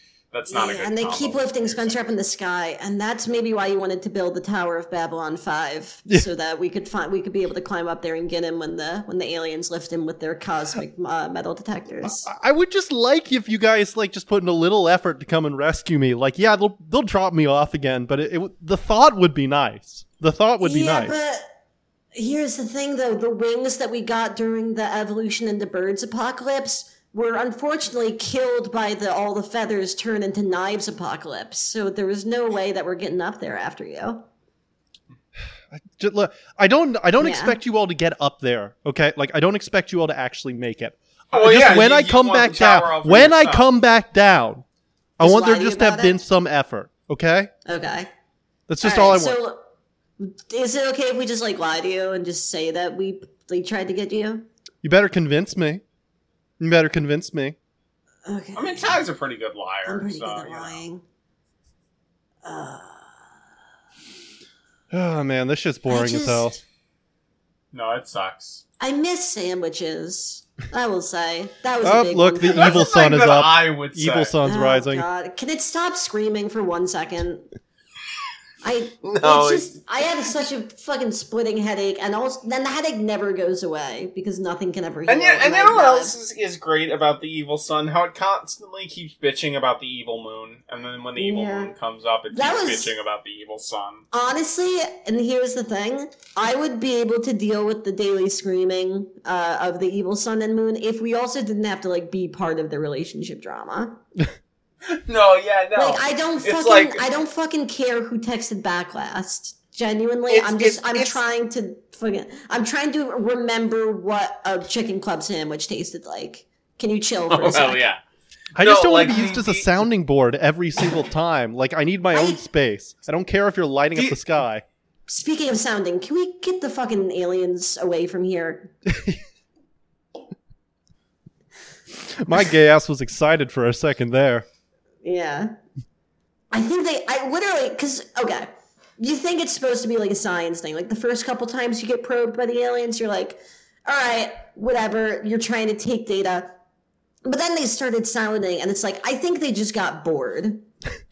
that's not a Yeah, good. and they combo keep with lifting music. Spencer up in the sky, and that's maybe why you wanted to build the Tower of Babylon Five, Yeah. so that we could find we could be able to climb up there and get him when the when the aliens lift him with their cosmic uh, metal detectors. I- I would just like if you guys like just put in a little effort to come and rescue me. Like, yeah, they'll they'll drop me off again, but it, it w- the thought would be nice. The thought would be yeah, nice. but here's the thing, though: the wings that we got during the evolution into birds apocalypse were unfortunately killed by the all the feathers turn into knives apocalypse. So there was no way that we're getting up there after you. Just look, I don't I don't Yeah. expect you all to get up there. Okay, like I don't expect you all to actually make it. I- Oh, Well, just yeah, when you- I you come want back the tower down, off of when I yourself. come back down, I Just want there lie to you just to have about been it? some effort. Okay, Okay. that's just all I Alright, want. So, is it okay if we just like lie to you and just say that we like tried to get you? you better convince me. You better convince me. Okay. I mean, Ty's a pretty good liar. I'm pretty so, good at you know. lying. Uh, Oh man, this shit's I boring as just- hell. No, it sucks. I miss sandwiches. I will say that was. Oh, a big look, one. the for That's me. evil the sun thing is that up. I would say. Evil sun's Oh, rising. God. Can it stop screaming for one second? I No, it's just I had such a fucking splitting headache, and also then the headache never goes away because nothing can ever heal. And yet, it, and I you know what love it. else is, is great about the evil sun? How it constantly keeps bitching about the evil moon, and then when the evil Yeah. moon comes up, it That keeps was- bitching about the evil sun. Honestly, and here's the thing: I would be able to deal with the daily screaming uh, of the evil sun and moon if we also didn't have to like be part of the relationship drama. No, yeah, no. Like I don't It's fucking like- I don't fucking care who texted back last. Genuinely, It's- I'm just it's- I'm it's- trying to fucking I'm trying to remember what a chicken club sandwich tasted like. Can you chill for oh a second? well, yeah. I just No, don't want like, to be used the- as a sounding board every single time. Like I need my I- own space. I don't care if you're lighting Do up you- the sky. Speaking of sounding, can we get the fucking aliens away from here? My gay ass was excited for a second there. Yeah. I think they, I literally, because, okay, you think it's supposed to be like a science thing. Like the first couple times you get probed by the aliens, you're like, all right, whatever, you're trying to take data. But then they started sounding, and it's like, I think they just got bored.